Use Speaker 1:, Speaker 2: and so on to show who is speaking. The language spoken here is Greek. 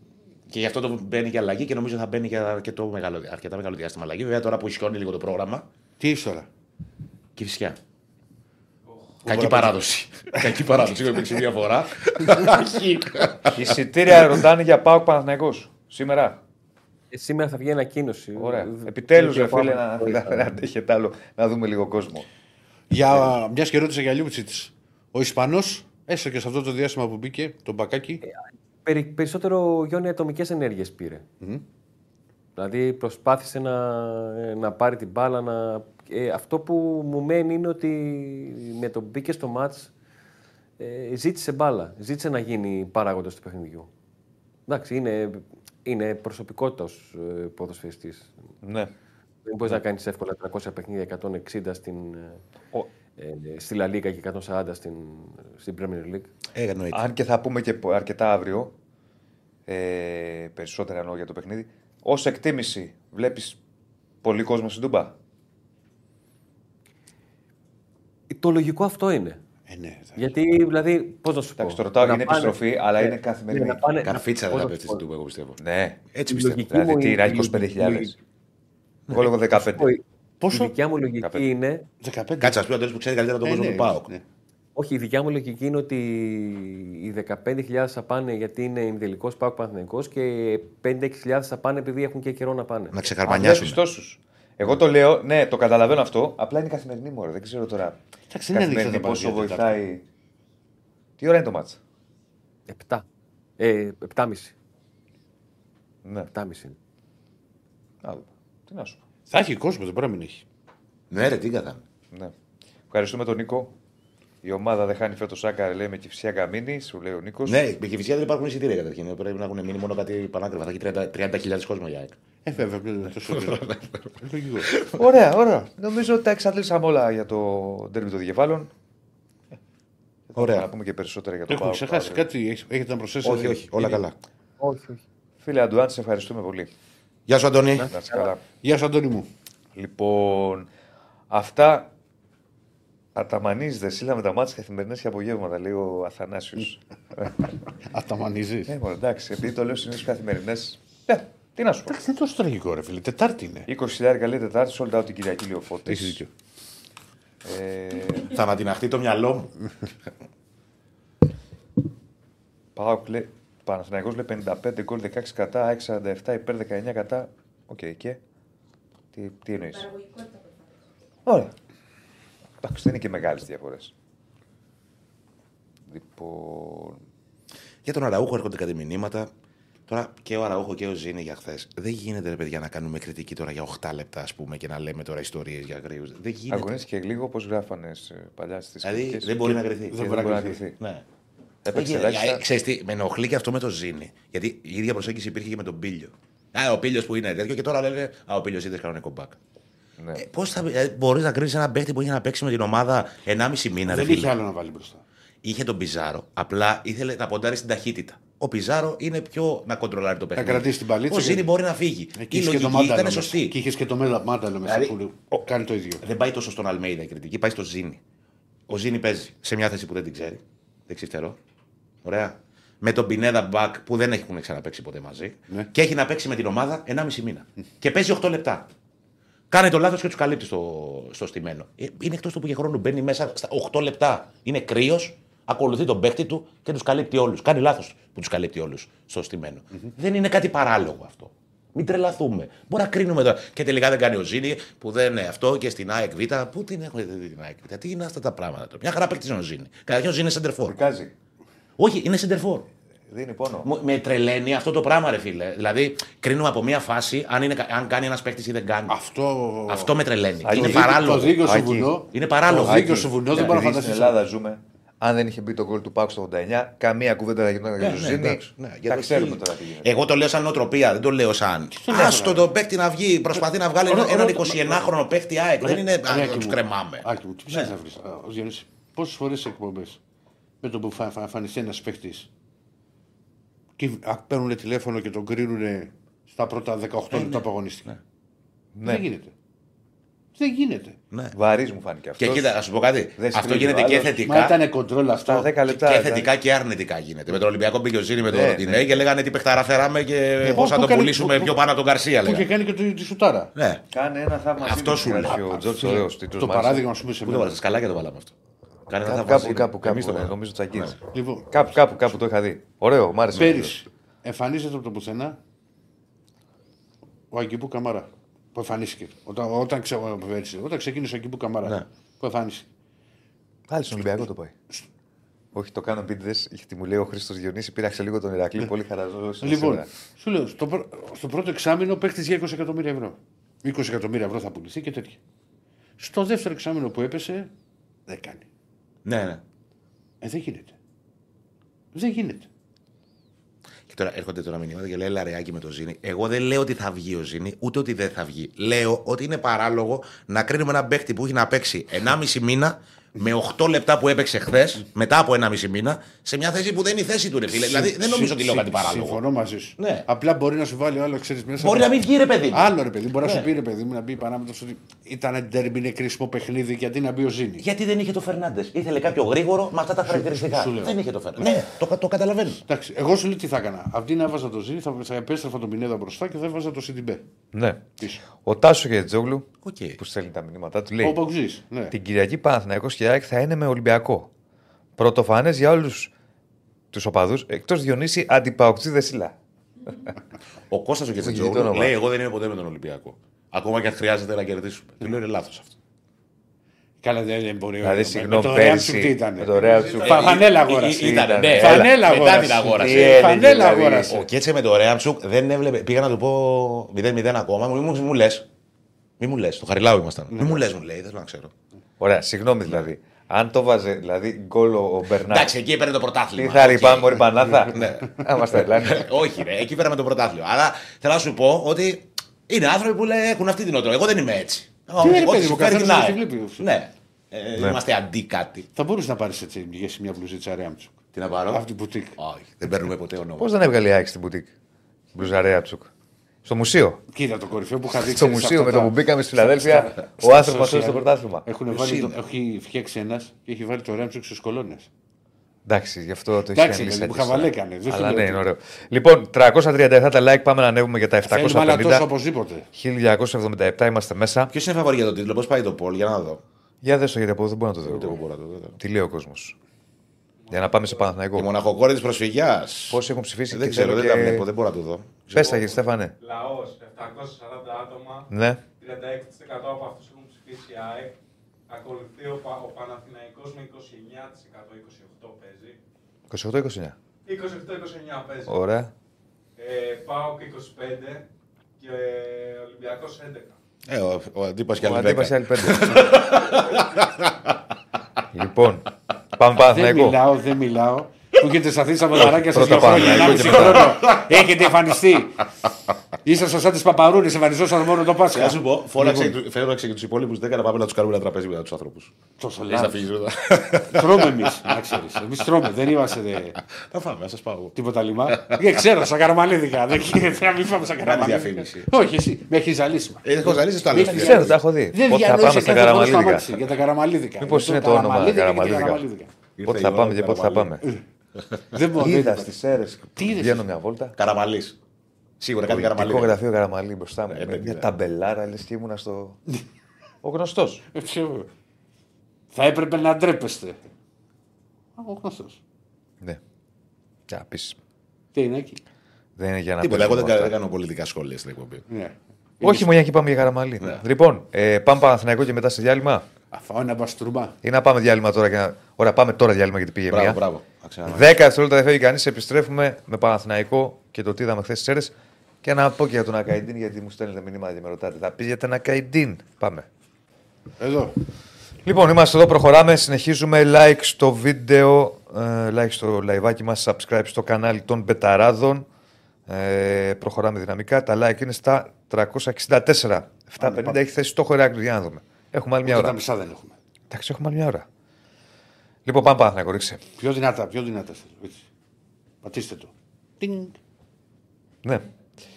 Speaker 1: Και γι' αυτό το μπαίνει για αλλαγή και νομίζω θα μπαίνει για αρκετό μεγάλο, αρκετά μεγάλο διάστημα αλλαγή. Βέβαια τώρα που ισχυώνει λίγο το πρόγραμμα
Speaker 2: Τι είσαι τώρα;
Speaker 1: και φυσικά. Κακή παράδοση. Κακή παράδοση. Έχω παίξει μία φορά.
Speaker 3: Εισιτήρια ρωτάνε για πάω Παναθηναϊκός σήμερα.
Speaker 4: Ε, σήμερα θα βγει ανακοίνωση.
Speaker 3: Ωραία.
Speaker 4: Ε,
Speaker 3: Επιτέλους,
Speaker 4: και
Speaker 3: ρε φίλε,
Speaker 4: πάμε.
Speaker 3: να να- να αντέχετε άλλο να δούμε λίγο κόσμο.
Speaker 2: Για μιας και ρώτησε για Λιούμπισιτ. Ο Ισπανός, έστω και σε αυτό το διάστημα που μπήκε, τον μπακάκι.
Speaker 4: Περι, περισσότερο Γιόνι ατομικές ενέργειες πήρε. Δηλαδή προσπάθησε να, ε, να πάρει την μπάλα. Να... Ε, αυτό που μου μένει είναι ότι με τον μπήκε στο μάτς ε, ζήτησε μπάλα. Ζήτησε να γίνει παράγοντας του παιχνιδιού. Εντάξει, είναι, είναι προσωπικότητας ως ε, ποδοσφαιριστής.
Speaker 3: Ναι.
Speaker 4: Δεν μπορείς να κάνεις εύκολα 300 παιχνίδια 160 στην, ε, ε, στη La Liga και 140 στην, στην Premier League.
Speaker 1: Ε, εννοείται.
Speaker 3: Αν και θα πούμε και πο- αρκετά αύριο, ε, περισσότερα εννοώ για το παιχνίδι, Ω εκτίμηση, βλέπεις πολύ κόσμο στην Τούμπα;
Speaker 4: Το λογικό αυτό είναι.
Speaker 2: Ε, ναι, θα-
Speaker 4: Γιατί, δηλαδή, πώς να σου πω.
Speaker 3: Εντάξει, το ρωτάω,
Speaker 4: να
Speaker 3: είναι
Speaker 4: πάνε-
Speaker 3: επιστροφή, αλλά
Speaker 4: ε,
Speaker 3: είναι καθημερινή.
Speaker 4: να πάνε-
Speaker 1: Καρφίτσα
Speaker 4: να-
Speaker 1: δεν θα
Speaker 4: πώς να
Speaker 1: πέφτει
Speaker 4: σου
Speaker 1: στην
Speaker 4: πω.
Speaker 1: Τούμπα, εγώ πιστεύω.
Speaker 3: Ναι.
Speaker 1: Έτσι
Speaker 4: Η
Speaker 1: πιστεύω.
Speaker 4: λογική
Speaker 3: Δηλαδή,
Speaker 4: μου
Speaker 3: τι
Speaker 4: η-
Speaker 3: είναι,
Speaker 4: η-
Speaker 3: 25.000.
Speaker 4: η-
Speaker 3: Εγώ λέγω 15.
Speaker 4: Η-
Speaker 2: Πόσο;
Speaker 4: Η δικιά μου λογική
Speaker 3: 15.
Speaker 4: είναι.
Speaker 2: 15.
Speaker 1: Κάτσε, ας πούμε, ο Αντώνης που ξέρει καλύτερα τον
Speaker 2: Ε,
Speaker 1: κόσμο
Speaker 2: ναι,
Speaker 1: του ΠΑΟΚ.
Speaker 2: ναι.
Speaker 4: Όχι, η δικιά μου λογική είναι ότι οι 15.000 θα πάνε γιατί είναι ενδελικό Πάοκ Παναθηναϊκός και 5-6.000 θα πάνε επειδή έχουν και καιρό να πάνε.
Speaker 1: Να
Speaker 3: Βλέπεις
Speaker 1: ξεκαρμανιάσουν.
Speaker 3: τόσους. Εγώ το λέω, ναι, το καταλαβαίνω αυτό. Απλά είναι καθημερινή μου ώρα. Δεν ξέρω τώρα.
Speaker 2: Εντάξει, δεν είναι
Speaker 3: καθημερινή
Speaker 2: ανοιχτό το
Speaker 3: πόσο
Speaker 2: μάτς για
Speaker 3: βοηθάει. Τι ώρα είναι το μάτς;
Speaker 4: 7. Ε, 7,5.
Speaker 3: Ναι.
Speaker 4: 7,5 είναι.
Speaker 3: Να δούμε. Τι να σου πω.
Speaker 2: Θα έχει κόσμο, δεν μπορεί να μην έχει.
Speaker 1: Ναι, ρε, τι κατά.
Speaker 3: Ναι. Ευχαριστούμε τον Νίκο. Η ομάδα δεν χάνει φέτος σάκα, λέει με κυφσιά καμίνη, σου λέει ο Νίκος.
Speaker 1: Ναι, με κυφυσιά δεν υπάρχουν εισιτήρια καταρχήν. Πρέπει να έχουν μείνει μόνο κάτι πανάκριβα. Θα έχει 30 30.000 κόσμο για ΑΕΚ.
Speaker 2: Ε, βέβαια, δεν είναι τόσο ωραίο. Ε, Λογικό.
Speaker 3: Ωραία, ωραία. Νομίζω ότι τα εξαντλήσαμε όλα για το ντέρμπι των δικεφάλων.
Speaker 1: Ωραία.
Speaker 3: Να πούμε και περισσότερα για το
Speaker 2: Έχουμε
Speaker 3: ΠΑΟΚ
Speaker 2: ξεχάσει
Speaker 3: αύριο.
Speaker 2: κάτι, έχεις- έχετε να προσθέσετε;
Speaker 1: Όχι, όχι, όλα καλά.
Speaker 4: Όχι, όχι.
Speaker 3: Φίλε Αντουάν, σε ευχαριστούμε πολύ.
Speaker 1: Γεια σου, Αντώνη.
Speaker 3: Να είσαι καλά.
Speaker 2: Γεια σου, Αντώνη μου.
Speaker 3: Λοιπόν, αυτά αταμανίζεται σύλλα με τα μάτια καθημερινές και απογεύματα, λέει ο Αθανάσιος.
Speaker 2: Αταμανίζεις.
Speaker 3: ναι, μόνο εντάξει, επειδή το λέω συνήθως καθημερινές. Ναι, τι να σου πω.
Speaker 2: Εντάξει, δεν είναι τόσο τραγικό, ρε φίλε. Τετάρτη είναι.
Speaker 3: 20.000 καλή Τετάρτη, sold out την Κυριακή λέει ο Φώτης.
Speaker 2: Έχεις δίκιο.
Speaker 3: Ε,
Speaker 1: Θα ανατιναχτεί το μυαλό μου.
Speaker 3: Πάοκ λέει, Παναθηναϊκός λέει 55 γκολ 16 κατά, ΑΕΚ 47 υπέρ 19 κατά. Οκ, και; Τι, τι εννοείς;
Speaker 5: Παραγωγικότητα προφανώς.
Speaker 3: Ωραία. Εντάξει, δεν είναι και μεγάλες διαφορές. Λοιπόν,
Speaker 1: Για τον Αραούχο έρχονται κάτι μηνύματα. Τώρα και ο Αραούχο και ο Ζήνη για χθες. Δεν γίνεται, ρε παιδιά, να κάνουμε κριτική τώρα για 8 λεπτά, ας πούμε, και να λέμε τώρα ιστορίες για γρήγορου. Δεν γίνεται.
Speaker 3: αγωνίστηκε λίγο όπως γράφανε σε παλιά στις
Speaker 1: Δηλαδή
Speaker 3: κριτικές.
Speaker 1: δεν μπορεί
Speaker 3: Και-
Speaker 1: να κρυθεί.
Speaker 3: και
Speaker 1: Δεν
Speaker 3: Δεν
Speaker 1: μπορεί
Speaker 3: μπορεί
Speaker 1: να
Speaker 3: να
Speaker 1: κρυθεί.
Speaker 3: κρυθεί.
Speaker 1: Ναι.
Speaker 3: Έπαιξε
Speaker 1: Ε,
Speaker 3: ελάχιστα.
Speaker 1: ε, Ξέρεις τι, με ενοχλεί και αυτό με το Ζήνη. Γιατί η ίδια προσέγγιση υπήρχε και με τον Πίλιο. Α, ο Πίλιο που είναι τέτοιο και τώρα λένε Α, ο Πίλιο είδες κανονικό μπακ.
Speaker 3: Ναι.
Speaker 1: Ε, Πώς θα ε, μπορείς να κρίνεις έναν παίχτη που είχε να παίξει με την ομάδα 1,5 μήνα, ρε
Speaker 2: Δεν
Speaker 1: φίλε.
Speaker 2: είχε άλλο να βάλει μπροστά.
Speaker 1: Είχε τον Πιζάρο, απλά ήθελε να ποντάρει στην ταχύτητα. Ο Πιζάρο είναι πιο να κοντρολάρει το παιχνίδι.
Speaker 2: κρατήσει την παλίτσα
Speaker 1: Ο
Speaker 2: και-
Speaker 1: Ζήνη μπορεί να φύγει.
Speaker 2: Εκεί
Speaker 1: Η
Speaker 2: είχε και το
Speaker 1: λογική
Speaker 2: Μάνταλο
Speaker 1: ήταν
Speaker 2: μέσα.
Speaker 1: σωστή.
Speaker 2: Και είχες και το Μέλα- Μάνταλο μέσα
Speaker 1: Δηλαδή,
Speaker 2: που κάνει το ίδιο.
Speaker 1: Δεν πάει τόσο στον Αλμέιδα η κριτική, πάει στο Ζήνη. Ο Ζήνη παίζει σε μια θέση που δεν την ξέρει. Δεξιφτερό. Ωραία. Με τον Πινέδα Μπακ που δεν έχουν ξαναπέξει ποτέ μαζί.
Speaker 2: Ναι.
Speaker 1: Και έχει να παίξει με την ομάδα 1,5 μήνα. και παίζει 8 λεπτά. Κάνει το λάθος και τους καλύπτει στο, στο στημένο. Ε, Είναι εκτός του που για χρόνο μπαίνει μέσα στα 8 λεπτά. Είναι κρύος, ακολουθεί τον παίκτη του και τους καλύπτει όλους. Κάνει λάθος που τους καλύπτει όλους στο στημενο Δεν είναι κάτι παράλογο αυτό. Μην τρελαθούμε. Μπορεί να κρίνουμε τώρα. Και τελικά δεν κάνει ο Ζήνη που δεν είναι αυτό και στην ΑΕΚ Β. Πού την έχουμε δει την ΑΕΚ Β. Τι είναι αυτά τα πράγματα τώρα. Μια χαρά παίκτης είναι ο Ζήνη. Καταρχήν ο Ζήνη είναι σεντερφόρ.
Speaker 3: Βρικάζει.
Speaker 1: Όχι, είναι σεντερφόρ.
Speaker 3: Δίνει πόνο.
Speaker 1: Μου- Με τρελαίνει αυτό το πράγμα, ρε φίλε. Δηλαδή, κρίνουμε από μία φάση αν, είναι, αν κάνει ένας παίκτης ή δεν κάνει.
Speaker 2: Αυτό.
Speaker 1: Αυτό με τρελαίνει.
Speaker 3: Άκη,
Speaker 1: είναι
Speaker 3: το
Speaker 1: παράλογο.
Speaker 2: Το δίκιο στο
Speaker 3: Άκη.
Speaker 2: βουνό.
Speaker 1: Είναι παράλογο.
Speaker 2: Το δίκιο
Speaker 1: Άκη.
Speaker 2: στο βουνό
Speaker 1: Ναι,
Speaker 2: δεν μπορώ να
Speaker 3: Επειδή στην
Speaker 2: φανταστείς.
Speaker 3: Ελλάδα ζούμε, αν δεν είχε μπει το γκολ του Πάουκ στο 89, καμία κουβέντα δεν γινόταν για
Speaker 1: Ναι,
Speaker 3: το
Speaker 1: ναι,
Speaker 3: Ζήνη.
Speaker 1: εντάξει, ναι, για
Speaker 3: Τα
Speaker 1: το
Speaker 3: ξέρουμε
Speaker 1: χίλι.
Speaker 3: τώρα τι γίνεται.
Speaker 1: Εγώ το λέω σαν νοοτροπία, δεν το λέω σαν. Άστο τον παίκτη να βγει, προσπαθεί να βγάλει
Speaker 2: Ωραία,
Speaker 1: έναν
Speaker 2: ωραία,
Speaker 1: 21χρονο παίκτη ΑΕΚ. Δεν είναι
Speaker 2: Ρε,
Speaker 1: να
Speaker 2: Άκη
Speaker 1: τους
Speaker 2: μου,
Speaker 1: κρεμάμε.
Speaker 2: Άκη μου, τι ψάχνεις να βρεις. Ο Διονύση, πόσες φορές σε εκπομπές με το που θα θα εμφανιστεί ένας παίχτη και α, παίρνουν τηλέφωνο και τον κρίνουν στα πρώτα 18 λεπτά που αγωνίστηκε.
Speaker 3: Ναι.
Speaker 2: Δεν γίνεται. Δεν γίνεται.
Speaker 1: Ναι.
Speaker 3: Βαρύς μου φάνηκε αυτός.
Speaker 1: Και κοίτα, α σου πω κάτι.
Speaker 3: Δεν
Speaker 1: Αυτό
Speaker 3: συγκρίνει
Speaker 1: γίνεται
Speaker 3: ο
Speaker 1: και
Speaker 3: άλλος.
Speaker 2: Μα
Speaker 1: θετικά.
Speaker 2: ήταν κοντρόλ αυτό.
Speaker 3: Στα 10 λεπτά.
Speaker 1: Και
Speaker 3: ήταν.
Speaker 1: θετικά και αρνητικά γίνεται. Με τον Ολυμπιακό μπήκε ο Ζήνη με τον
Speaker 3: Ναι,
Speaker 1: Ροντινέ
Speaker 3: ναι.
Speaker 1: και λέγανε τι παιχταρά φέραμε και πώς
Speaker 2: που
Speaker 1: θα το
Speaker 2: έκανε-
Speaker 1: πουλήσουμε
Speaker 2: που-
Speaker 1: πιο πάνω από τον Καρσία.
Speaker 2: Που είχε
Speaker 1: λέγανε.
Speaker 2: κάνει και το, τη σουτάρα.
Speaker 1: Ναι.
Speaker 3: Κάνε ένα θαύμα.
Speaker 1: Αυτός σου λέω.
Speaker 3: Ο Τζόρτζ ωραίο τίτλο.
Speaker 2: Το παράδειγμα, ας πούμε, σε
Speaker 1: Πού το
Speaker 2: μένα.
Speaker 1: βάλε, σκαλάκια το βάλαμε αυτό. Κάνε ένα
Speaker 3: Κάπου,
Speaker 1: θαυμασί.
Speaker 3: κάπου, κάπου,
Speaker 1: Εμείς το
Speaker 3: κάπου,
Speaker 1: βάλαμε.
Speaker 3: νομίζω τσακίζει.
Speaker 2: Λοιπόν,
Speaker 3: Κάπου, κάπου, κάπου το είχα δει. Ωραίο, μ' άρεσε.
Speaker 2: πέρυσι εμφανίζεται από το πουθενά ο Αγκιμπού Καμαρά. Που εμφανίστηκε. Όταν, όταν, ξε, πέρυσι, όταν ξεκίνησε ο Αγκιμπού Καμαρά.
Speaker 1: Ναι.
Speaker 2: Που εμφανίστηκε.
Speaker 3: Πάλι στον Ολυμπιακό το πάει. Όχι, το κάνω επίτηδε. Γιατί μου λέει ο Χρήστος Διονύσης, πήραξε λίγο τον Ηρακλή. Πολύ χαραζό.
Speaker 2: Λοιπόν, σου λέω, στο, πρω- στο πρώτο εξάμεινο παίχτης για 20 εκατομμύρια ευρώ. 20 εκατομμύρια ευρώ θα πουληθεί και τέτοια. Στο δεύτερο εξάμεινο που έπεσε, δεν κάνει.
Speaker 1: Ναι, ναι.
Speaker 2: Ε, δεν γίνεται. Δεν γίνεται.
Speaker 1: Και τώρα έρχονται τώρα μηνύματα και λέει Λαρεάκι με το Ζήνη. Εγώ δεν λέω ότι θα βγει ο Ζήνη, ούτε ότι δεν θα βγει. Λέω ότι είναι παράλογο να κρίνουμε έναν παίκτη που έχει να παίξει 1,5 μήνα με 8 λεπτά που έπαιξε χθες, μετά από ένα μισή μήνα, σε μια θέση που δεν είναι η θέση του, ρε φίλε. Δηλαδή δεν νομίζω ότι λέω κάτι παράλογο.
Speaker 2: Συμφωνώ μαζί σου.
Speaker 1: Ναι.
Speaker 2: Απλά μπορεί να σου βάλει ο άλλος, ξέρεις μέσα.
Speaker 1: Μπορεί να μην βγει, ρε παιδί. μου.
Speaker 2: Άλλο ρε παιδί, μπορεί να
Speaker 1: Ναι.
Speaker 2: σου πει ρε παιδί μου να μπει παράμετρος ότι ήταν τέρμι, είναι κρίσιμο παιχνίδι γιατί να μπει ο Ζήνη.
Speaker 1: Γιατί δεν είχε το Φερνάντες. Ήθελε κάποιο γρήγορο με αυτά τα χαρακτηριστικά.
Speaker 2: σου λέω.
Speaker 1: δεν είχε το Φερνάντε. Ναι, το, το καταλαβαίνω.
Speaker 2: Εντάξει, εγώ σου λέω τι θα έκανα. Αντί να έβαζα το Ζήνη, θα, θα επέστρεφα τον Πινέδα μπροστά και θα έβαζα το Σιντιμπέ.
Speaker 3: Ναι.
Speaker 2: Πίσω.
Speaker 3: Ο Τάσος Γετζόγλου
Speaker 1: Οκ.
Speaker 3: που στέλνει τα μηνύματά του λέει:
Speaker 2: Ο Παγκουζή. Ναι.
Speaker 3: Την Κυριακή Παναθηναϊκός και η ΑΕΚ θα είναι με Ολυμπιακό. Πρωτοφανές για όλους τους οπαδούς εκτός Διονύση αντιπαοκτζίδε Σιλά.
Speaker 1: Ο Κώστας ο
Speaker 3: γινεί το
Speaker 1: Κετσετζόγλου
Speaker 3: όνομα.
Speaker 1: λέει: Εγώ δεν είμαι ποτέ με τον Ολυμπιακό. Ακόμα και αν χρειάζεται να κερδίσουμε. Του λέω: Είναι λάθος αυτό.
Speaker 2: Καλά, δεν δεν μπορεί.
Speaker 3: Δηλαδή,
Speaker 2: Με-
Speaker 3: συγγνώμη,
Speaker 2: με το
Speaker 3: πέρσι.
Speaker 2: Real σου τι ήταν.
Speaker 3: Με το Real σου.
Speaker 2: Φα- Φανέλα
Speaker 1: Ε,
Speaker 2: αγόρασε.
Speaker 1: ε, ήταν,
Speaker 3: Ήταν,
Speaker 1: ναι.
Speaker 3: έλα.
Speaker 2: Φανέλα
Speaker 1: Μετά
Speaker 2: αγόρασε.
Speaker 1: την αγόρασε.
Speaker 3: Τι έλεγε,
Speaker 2: Φανέλα
Speaker 3: δηλαδή.
Speaker 2: αγόρασε.
Speaker 1: Ο Κέτσε με το Ρέαμψουκ δεν έβλεπε. Πήγα να του πω 0-0 ακόμα. Μου, μου, μου λες. Μη μου λες. Το Χαριλάου ήμασταν. Μη μου λες, μου λέει. Δεν θέλω να ξέρω.
Speaker 3: Ωραία, συγγνώμη δηλαδή. Αν το βάζε, δηλαδή γκολ ο ο Μπερνάρ.
Speaker 1: Εντάξει, εκεί έπαιρνε το
Speaker 3: Τι
Speaker 1: πρωτάθλημα.
Speaker 3: θα
Speaker 1: Οκ.
Speaker 3: λυπάμαι, Μωρή Πανάθα;
Speaker 1: Ναι.
Speaker 3: Άμα στα ελάνε.
Speaker 1: Όχι, ρε, εκεί πέραμε το πρωτάθλημα. Αλλά θέλω να σου πω ότι είναι άνθρωποι που λέει, έχουν αυτή την οτροπία. Εγώ δεν είμαι έτσι.
Speaker 2: Τι είναι,
Speaker 1: Ό,τι
Speaker 2: παιδί μου,
Speaker 1: σου
Speaker 2: καθένας
Speaker 1: φέρνει,
Speaker 2: ό,τι
Speaker 1: ναι.
Speaker 2: βλέπει.
Speaker 1: Ναι. Ε, Είμαστε αντί κάτι.
Speaker 2: Θα μπορούσε να πάρεις έτσι ηγέσει μια μπλουζίτσα Ρέαμτσουκ.
Speaker 1: Τι να πάρω;
Speaker 2: Αυτή που τίκ.
Speaker 1: Όχι, δεν παίρνουμε ποτέ όνομα.
Speaker 3: Πώς δεν έβγαλε η ΑΕΚ στην μπουτίκ. Μπλουζαρέα τσουκ. Στο μουσείο.
Speaker 2: Κοίτα το κορυφαίο που είχα δείξει.
Speaker 3: Στο μουσείο με το που μπήκαμε στη Φιλαδέλφια, ο άνθρωπο αυτό στο πρωτάθλημα.
Speaker 2: Έχουν βάλει, το, έχει φτιάξει ένας και έχει βάλει το Ρέαμτσουκ στις κολόνες.
Speaker 3: Εντάξει, γι' αυτό το έχει
Speaker 2: Εντάξει,
Speaker 3: κάνει
Speaker 2: παιδί μου, χαβαλέ έκανε, δεν σου
Speaker 3: Αλλά
Speaker 2: λέω
Speaker 3: ναι,
Speaker 2: τι.
Speaker 3: είναι ωραίο. Λοιπόν, 337 τα like, πάμε να ανέβουμε για τα
Speaker 2: Θέλουμε άλλα τόσο
Speaker 3: 750.
Speaker 2: οπωσδήποτε.
Speaker 3: 1277 είμαστε μέσα.
Speaker 1: Ποιος είναι φαβορή για το τίτλο, πώς πάει το Πολ, για να δω.
Speaker 3: Για δες το γιατί από εδώ δεν μπορώ να το
Speaker 1: Ούτε εγώ
Speaker 3: δω.
Speaker 1: μπορώ να το δω.
Speaker 3: Τι λέει ο κόσμος. Για να πάμε σε
Speaker 1: Η
Speaker 3: Παναθηναϊκό.
Speaker 1: μοναχοκόρη της προσφυγιάς.
Speaker 3: Πόσοι έχουν ψηφίσει
Speaker 1: Δεν
Speaker 3: και
Speaker 1: ξέρω,
Speaker 3: θέλω
Speaker 1: δεν τα
Speaker 3: και-
Speaker 1: βλέπω, δεν μπορώ να το δω.
Speaker 3: Πες τα, κύριε Στέφανε.
Speaker 6: Λαός 740 άτομα,
Speaker 3: Ναι.
Speaker 6: 36% από αυτούς έχουν ψηφίσει ΑΕΚ. Ακολουθεί ο, Πα- ο Παναθηναϊκός με 29%, 28 παίζει.
Speaker 3: 28-29.
Speaker 6: 28-29 παίζει.
Speaker 3: Ωραία.
Speaker 6: Ε, ΠΑΟΚ 25 και Ολυμπιακός 11.
Speaker 1: Ε, ο, ο αντίπας και
Speaker 3: Ο
Speaker 1: άλλη
Speaker 3: αντίπας
Speaker 1: δέκα.
Speaker 3: άλλοι πέντε. Λοιπόν, πάμε
Speaker 2: Δεν
Speaker 3: Παναθηναϊκό.
Speaker 2: μιλάω, δεν μιλάω. Που έχετε σταθεί στα μοδαράκια σας
Speaker 3: πρώτα
Speaker 2: για χρόνια.
Speaker 3: Παναθηναϊκό
Speaker 2: 1,5
Speaker 3: και μετά.
Speaker 2: χρόνο. Έχετε εμφανιστεί. Ήσασταν σαν τι παπαρούνε, εμφανιζόσαν μόνο το
Speaker 1: Να
Speaker 2: Πάσχα.
Speaker 1: σου πω, φώναξε, του- φώναξε και τους υπόλοιπους 10 να πάμε να τους κάνουμε ένα τραπέζι μετά τους άνθρωπους.
Speaker 2: Τόσο
Speaker 1: Λε να
Speaker 2: λάθος.
Speaker 1: φύγει μετά.
Speaker 2: Τρώμε εμείς, να ξέρεις. Εμείς τρώμε, δεν είμαστε δε,
Speaker 1: Θα φάμε, θα σας πάω. εγώ.
Speaker 2: τίποτα λιμά. Δεν ξέρω, σαν καραμαλίδικα. Δεν γίνεται να μην φάμε σαν καραμαλίδικα.
Speaker 1: διαφήμιση.
Speaker 2: Όχι, εσύ, με έχεις ζαλίσει.
Speaker 1: Ε, Έχω ζαλίσει το άλλο.
Speaker 2: Δεν
Speaker 3: Ξέρω, τα έχω δει.
Speaker 2: Δεν
Speaker 3: Πότε θα πάμε
Speaker 2: διανοείσαι
Speaker 3: στα
Speaker 2: κάτι που
Speaker 3: καραμαλίδικα.
Speaker 2: σταμάτησε για τα καραμαλίδικα.
Speaker 3: Μήπως
Speaker 2: Για
Speaker 3: είναι το όνομα
Speaker 2: Καραμαλίδικα και
Speaker 3: Καραμαλίδικα.
Speaker 2: τα Καραμαλίδικα.
Speaker 3: Πότε
Speaker 1: Ήρθε
Speaker 3: θα
Speaker 1: η
Speaker 3: πάμε
Speaker 1: ώρα
Speaker 3: και
Speaker 1: του
Speaker 3: πότε θα
Speaker 1: Καραμαλή.
Speaker 3: πάμε.
Speaker 2: Δεν μπορεί.
Speaker 3: Είδα
Speaker 2: δεν
Speaker 3: στις αίρες.
Speaker 2: Τι είδες;
Speaker 3: Βγαίνω μια βόλτα.
Speaker 1: Καραμαλής. Σίγουρα κάτι
Speaker 3: Πολιτικό
Speaker 1: καραμαλή.
Speaker 3: γραφείο Καραμαλή μπροστά μου.
Speaker 1: Ε,
Speaker 3: Με
Speaker 1: παιδί,
Speaker 3: μια
Speaker 1: ναι.
Speaker 3: ταμπελάρα λες και ήμουνα στο. Ο γνωστός.
Speaker 2: Ε, ποιο- Θα έπρεπε να ντρέπεστε. Α, Ο γνωστός.
Speaker 3: Ναι. Για πεις.
Speaker 2: Τι είναι εκεί;
Speaker 3: Δεν είναι για να
Speaker 1: Τίποτα, εγώ
Speaker 3: παίζουμε
Speaker 1: δεν
Speaker 3: αυτά.
Speaker 1: κα- δεν κάνω πολιτικά σχόλια στην εκπομπή.
Speaker 2: Ναι.
Speaker 3: Όχι, μόνο εκεί πάμε για Καραμαλή.
Speaker 1: Ναι.
Speaker 3: Λοιπόν, ε, πάμε Παναθηναϊκό και μετά σε διάλειμμα.
Speaker 2: Αφάω ένα μπαστούρμα.
Speaker 3: Ή να πάμε διάλειμμα τώρα. Και να... Ωραία, πάμε τώρα διάλειμμα γιατί πήγε
Speaker 1: Μπράβο,
Speaker 3: μία.
Speaker 1: μπράβο. Να ξαναδώ.
Speaker 3: 10 δευτερόλεπτα δεν φεύγει κανείς. Επιστρέφουμε με Παναθηναϊκό και το τι είδαμε χθες στις αίρες. Και να πω και για τον Ακαϊντίν, γιατί μου στέλνετε μηνύματα και με ρωτάτε. Θα πει για τον Ακαϊντίν. Πάμε.
Speaker 2: Εδώ.
Speaker 3: Λοιπόν, είμαστε εδώ, προχωράμε, συνεχίζουμε. Like στο βίντεο, ε, like στο λαϊβάκι μας, subscribe στο κανάλι των Μπεταράδων. Ε, προχωράμε δυναμικά. Τα like είναι στα 364. 750 έχει θέσει στόχο Ηράκλειο, για να δούμε. Έχουμε άλλη μια
Speaker 2: Ούτε τα
Speaker 3: ώρα.
Speaker 2: μισά δεν έχουμε.
Speaker 3: Εντάξει, έχουμε άλλη μια ώρα. Λοιπόν, πάμε πάνω να κορίξε.
Speaker 2: Πιο δυνατά, πιο δυνατά θέλω. Έτσι. Πατήστε το. Τινγκ.
Speaker 3: Ναι.